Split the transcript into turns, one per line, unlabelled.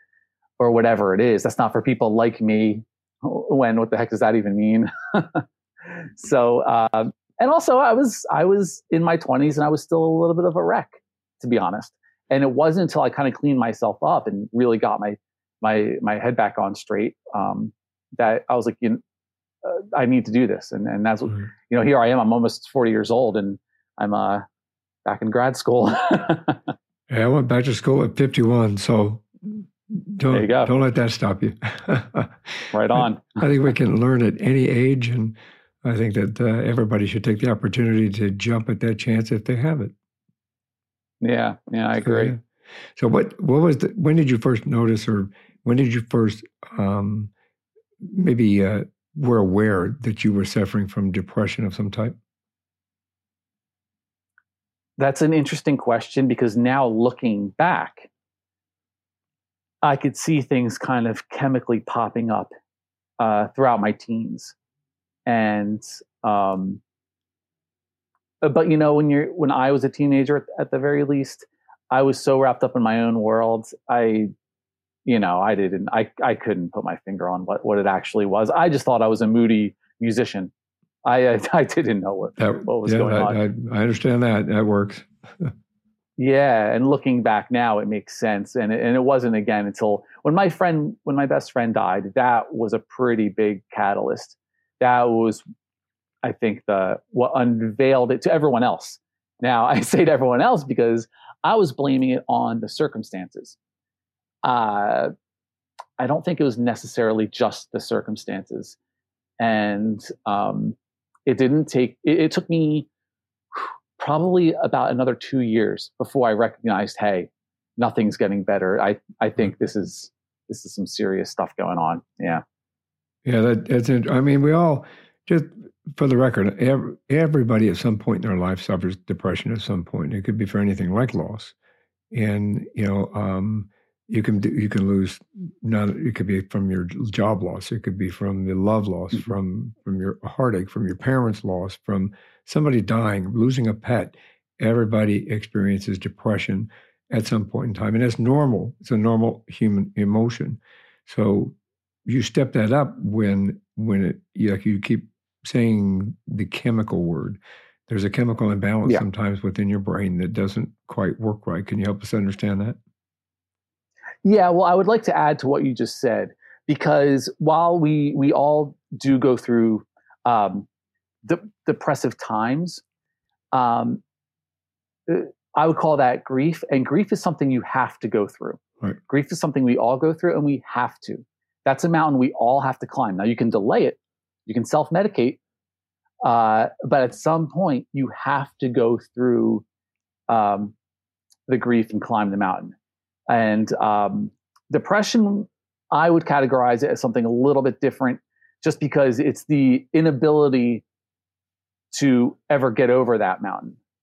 or whatever it is. That's not for people like me. When what the heck does that even mean? so um, and also I was I was in my 20s and I was still a little bit of a wreck, to be honest. And it wasn't until I kind of cleaned myself up and really got my my my head back on straight um, that I was like, you know, uh, I need to do this. And and that's mm-hmm. you know, here I am. I'm almost 40 years old, and I'm uh, back in grad school.
yeah, I went back to school at 51, so don't don't let that stop you.
right on.
I think we can learn at any age, and I think that uh, everybody should take the opportunity to jump at that chance if they have it.
Yeah, yeah, I agree. So, yeah.
so what what was the, when did you first notice, or when did you first um, maybe uh, were aware that you were suffering from depression of some type?
That's an interesting question because now looking back, I could see things kind of chemically popping up uh, throughout my teens, and um, uh, but you know when you're when I was a teenager at the very least, I was so wrapped up in my own world. I, you know, I didn't, I I couldn't put my finger on what what it actually was. I just thought I was a moody musician. I I, I didn't know what that, what was yeah, going
I,
on.
I, I understand that. That works.
Yeah, and looking back now, it makes sense. And it, and it wasn't again until when my friend, when my best friend died, that was a pretty big catalyst. That was, I think, the what unveiled it to everyone else. Now I say to everyone else because I was blaming it on the circumstances. Uh, I don't think it was necessarily just the circumstances, and um, it didn't take. It, it took me probably about another two years before I recognized, hey, nothing's getting better. I, I think this is this is some serious stuff going on. Yeah.
Yeah, that, that's. I mean, we all just for the record, every, everybody at some point in their life suffers depression at some point. It could be for anything like loss, and you know, um, you can you can lose not it could be from your job loss it could be from the love loss mm-hmm. from from your heartache from your parents loss from somebody dying losing a pet. Everybody experiences depression at some point in time and it's normal it's a normal human emotion. So you step that up when when it like you keep saying the chemical word. There's a chemical imbalance yeah. sometimes within your brain that doesn't quite work right. Can you help us understand that
yeah, well, I would like to add to what you just said because while we we all do go through um, de- depressive times, um, uh, I would call that grief, and grief is something you have to go through. Right. Grief is something we all go through, and we have to. That's a mountain we all have to climb. Now, you can delay it, you can self medicate, uh, but at some point, you have to go through um, the grief and climb the mountain. And um, depression, I would categorize it as something a little bit different just because it's the inability to ever get over that mountain,